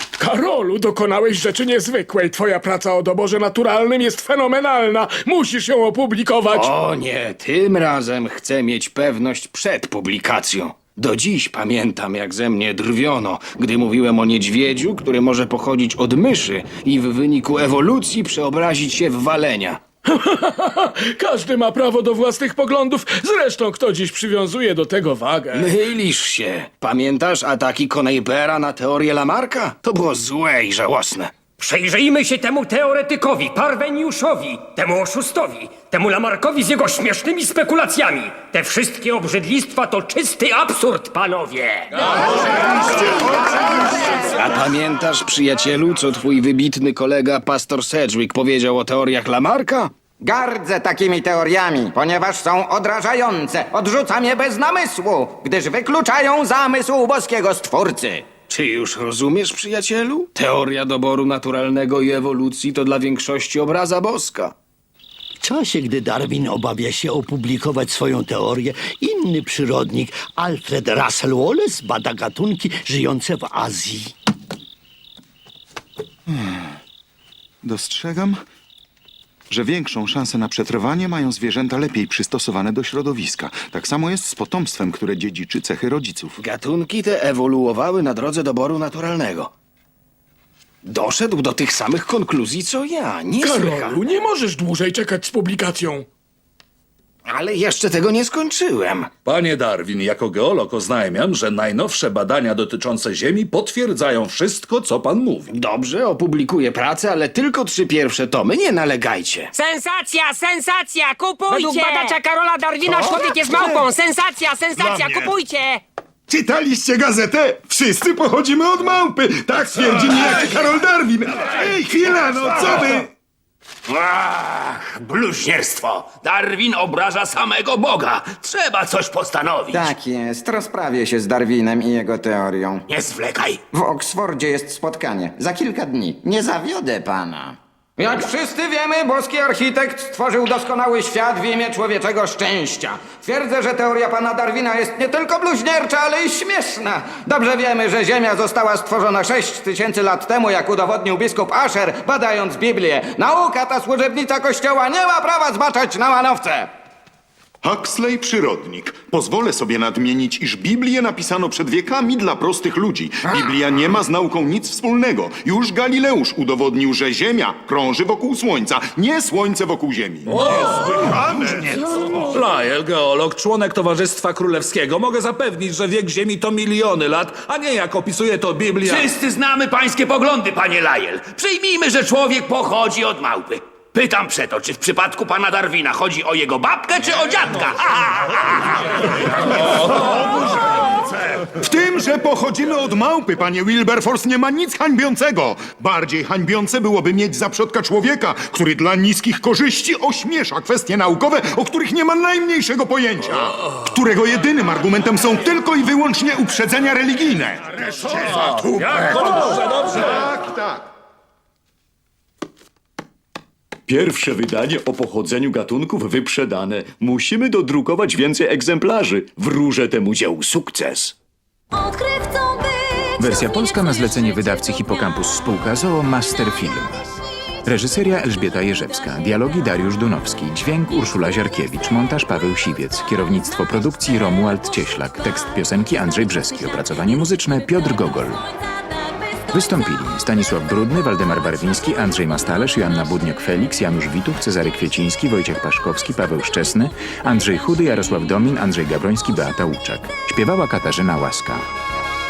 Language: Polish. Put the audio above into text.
Karolu, dokonałeś rzeczy niezwykłej. Twoja praca o doborze naturalnym jest fenomenalna. Musisz ją opublikować. O nie, tym razem chcę mieć pewność przed publikacją. Do dziś pamiętam, jak ze mnie drwiono, gdy mówiłem o niedźwiedziu, który może pochodzić od myszy i w wyniku ewolucji przeobrazić się w walenia. Każdy ma prawo do własnych poglądów. Zresztą kto dziś przywiązuje do tego wagę? Mylisz się. Pamiętasz ataki Coneybera na teorię Lamarka? To było złe i żałosne. Przyjrzyjmy się temu teoretykowi, Parweniuszowi, temu oszustowi, temu Lamarkowi z jego śmiesznymi spekulacjami. Te wszystkie obrzydlistwa to czysty absurd, panowie! A pamiętasz, przyjacielu, co twój wybitny kolega pastor Sedgwick powiedział o teoriach Lamarka? Gardzę takimi teoriami, ponieważ są odrażające. Odrzucam je bez namysłu, gdyż wykluczają zamysł boskiego stwórcy. Czy już rozumiesz, przyjacielu? Teoria doboru naturalnego i ewolucji to dla większości obraza boska. W czasie, gdy Darwin obawia się opublikować swoją teorię, inny przyrodnik, Alfred Russel Wallace, bada gatunki żyjące w Azji. Dostrzegam, że większą szansę na przetrwanie mają zwierzęta lepiej przystosowane do środowiska. Tak samo jest z potomstwem, które dziedziczy cechy rodziców. Gatunki te ewoluowały na drodze doboru naturalnego. Doszedł do tych samych konkluzji, co ja. Niesłychane. nie możesz dłużej czekać z publikacją. Ale jeszcze tego nie skończyłem. Panie Darwin, jako geolog oznajmiam, że najnowsze badania dotyczące Ziemi potwierdzają wszystko, co pan mówi. Dobrze, opublikuję pracę, ale tylko trzy pierwsze tomy. Nie nalegajcie. Sensacja, sensacja, kupujcie! Według badacza Karola Darwina człowiek jest małpą! Sensacja, sensacja, kupujcie! Czytaliście gazetę? Wszyscy pochodzimy od małpy. Tak twierdzi niejaki Karol Darwin. Ej, chwila, no co wy? Ach, bluźnierstwo! Darwin obraża samego Boga. Trzeba coś postanowić. Tak jest, rozprawię się z Darwinem i jego teorią. Nie zwlekaj. W Oksfordzie jest spotkanie. Za kilka dni. Nie zawiodę pana. Jak wszyscy wiemy, boski architekt stworzył doskonały świat w imię człowieczego szczęścia. Twierdzę, że teoria pana Darwina jest nie tylko bluźniercza, ale i śmieszna. Dobrze wiemy, że Ziemia została stworzona 6 tysięcy lat temu, jak udowodnił biskup Asher, badając Biblię. Nauka ta służebnica Kościoła nie ma prawa zbaczać na manowce. Huxley przyrodnik. Pozwolę sobie nadmienić, iż Biblię napisano przed wiekami dla prostych ludzi. Biblia nie ma z nauką nic wspólnego. Już Galileusz udowodnił, że Ziemia krąży wokół Słońca, nie Słońce wokół Ziemi. Lyle, geolog, członek Towarzystwa Królewskiego, mogę zapewnić, że wiek Ziemi to miliony lat, a nie jak opisuje to Biblia. Wszyscy znamy pańskie poglądy, panie Lajel. Przyjmijmy, że człowiek pochodzi od małpy. Pytam przeto, czy w przypadku pana Darwina chodzi o jego babkę, czy o dziadka? Ha. W tym, że pochodzimy od małpy, panie Wilberforce, nie ma nic hańbiącego. Bardziej hańbiące byłoby mieć za przodka człowieka, który dla niskich korzyści ośmiesza kwestie naukowe, o których nie ma najmniejszego pojęcia. Którego jedynym argumentem są tylko i wyłącznie uprzedzenia religijne. Dobrze, dobrze. Tak, tak. Pierwsze wydanie o pochodzeniu gatunków wyprzedane. Musimy dodrukować więcej egzemplarzy. Wróżę temu dziełu sukces. Odkrywcą być Wersja polska na zlecenie wydawcy wielki. Spółka Zoo Master Film. Reżyseria Elżbieta Jerzewska, dialogi Dariusz Dunowski, dźwięk Urszula Ziarkiewicz, montaż Paweł Siwiec, kierownictwo produkcji Romuald Cieślak, tekst piosenki Andrzej Brzeski, opracowanie muzyczne Piotr Gogol. Wystąpili Stanisław Brudny, Waldemar Barwiński, Andrzej Mastalerz, Joanna Budniok-Felix, Janusz Wituch, Cezary Kwieciński, Wojciech Paszkowski, Paweł Szczesny, Andrzej Chudy, Jarosław Domin, Andrzej Gabroński, Beata Łuczak. Śpiewała Katarzyna Łaska.